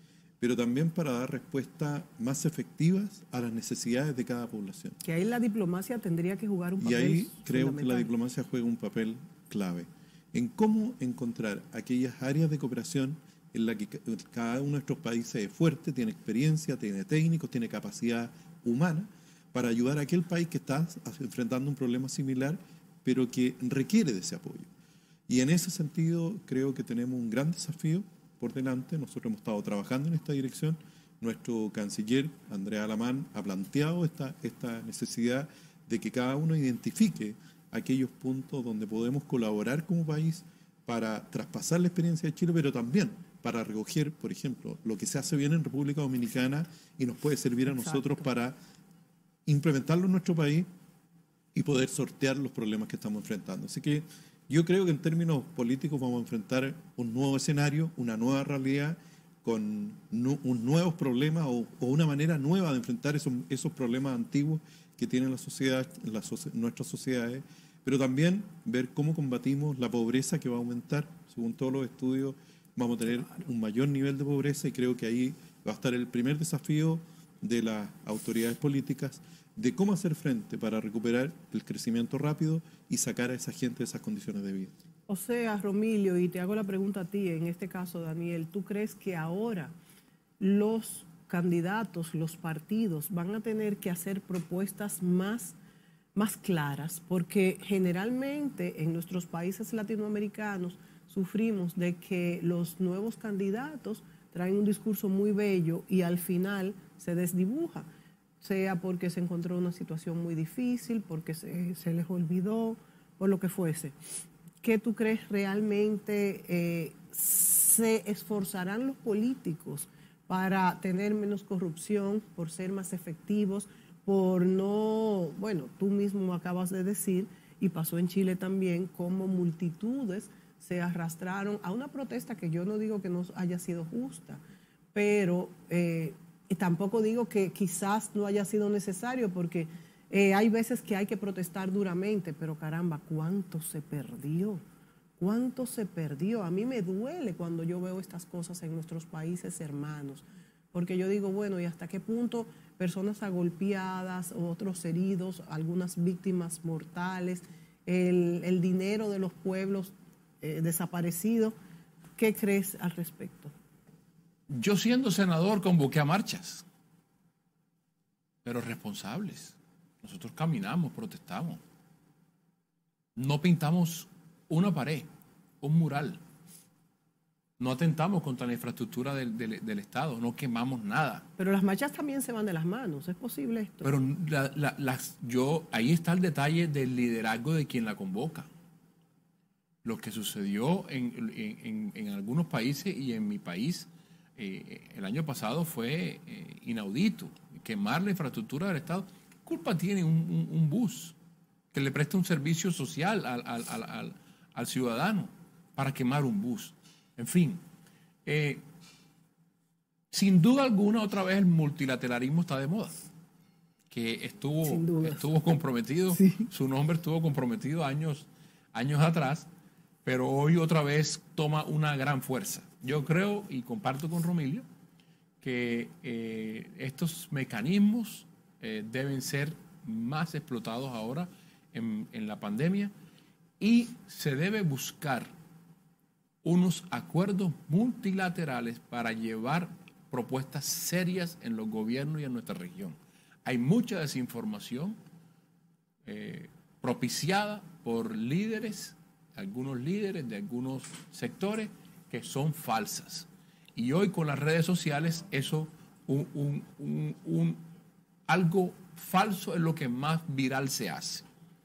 pero también para dar respuestas más efectivas a las necesidades de cada población. Que ahí la diplomacia tendría que jugar un Y papel ahí creo que la diplomacia juega un papel clave en cómo encontrar aquellas áreas de cooperación en las que ca- cada uno de nuestros países es fuerte, tiene experiencia, tiene técnicos, tiene capacidad humana para ayudar a aquel país que está enfrentando un problema similar, pero que requiere de ese apoyo. Y en ese sentido creo que tenemos un gran desafío por delante. Nosotros hemos estado trabajando en esta dirección. Nuestro canciller, Andrea Alamán, ha planteado esta, esta necesidad de que cada uno identifique aquellos puntos donde podemos colaborar como país para traspasar la experiencia de Chile, pero también para recoger, por ejemplo, lo que se hace bien en República Dominicana y nos puede servir a nosotros Exacto. para implementarlo en nuestro país y poder sortear los problemas que estamos enfrentando. Así que yo creo que en términos políticos vamos a enfrentar un nuevo escenario, una nueva realidad, con nu- un nuevos problemas o, o una manera nueva de enfrentar esos, esos problemas antiguos que tienen la sociedad, la nuestras sociedades, pero también ver cómo combatimos la pobreza que va a aumentar. Según todos los estudios, vamos a tener un mayor nivel de pobreza y creo que ahí va a estar el primer desafío de las autoridades políticas de cómo hacer frente para recuperar el crecimiento rápido y sacar a esa gente de esas condiciones de vida. O sea, Romilio, y te hago la pregunta a ti, en este caso, Daniel, ¿tú crees que ahora los candidatos, los partidos van a tener que hacer propuestas más, más claras? Porque generalmente en nuestros países latinoamericanos sufrimos de que los nuevos candidatos traen un discurso muy bello y al final se desdibuja, sea porque se encontró una situación muy difícil, porque se, les olvidó, o lo que fuese. ¿Qué tú crees realmente eh, se esforzarán los políticos para tener menos corrupción, por ser más efectivos, por no, bueno, tú mismo acabas de decir, y pasó en Chile también, como multitudes se arrastraron a una protesta que yo no digo que no haya sido justa, pero eh, tampoco digo que quizás no haya sido necesario, porque eh, hay veces que hay que protestar duramente, pero caramba, ¿cuánto se perdió? ¿Cuánto se perdió? A mí me duele cuando yo veo estas cosas en nuestros países hermanos, porque yo digo, bueno, ¿y hasta qué punto personas agolpeadas, otros heridos, algunas víctimas mortales, el dinero de los pueblos eh, desaparecido. ¿Qué crees al respecto? Yo siendo senador convoqué a marchas, pero responsables. Nosotros caminamos, protestamos. No pintamos una pared, un mural. No atentamos contra la infraestructura del, Estado, no quemamos nada. Pero las marchas también se van de las manos, ¿es posible esto? Pero las, yo, ahí está el detalle del liderazgo de quien la convoca lo que sucedió en, algunos países y en mi país eh, el año pasado fue eh, inaudito. Quemar la infraestructura del Estado. ¿Qué culpa tiene un, bus que le presta un servicio social al, ciudadano para quemar un bus? En fin, eh, sin duda alguna otra vez el multilateralismo está de moda que estuvo, estuvo comprometido, su nombre estuvo comprometido años, años atrás, pero hoy otra vez toma una gran fuerza. Yo creo y comparto con Romilio que eh, estos mecanismos eh, deben ser más explotados ahora en, la pandemia y se debe buscar unos acuerdos multilaterales para llevar propuestas serias en los gobiernos y en nuestra región. Hay mucha desinformación eh, propiciada por líderes algunos líderes de algunos sectores que son falsas. Y hoy con las redes sociales eso, un, algo falso es lo que más viral se hace.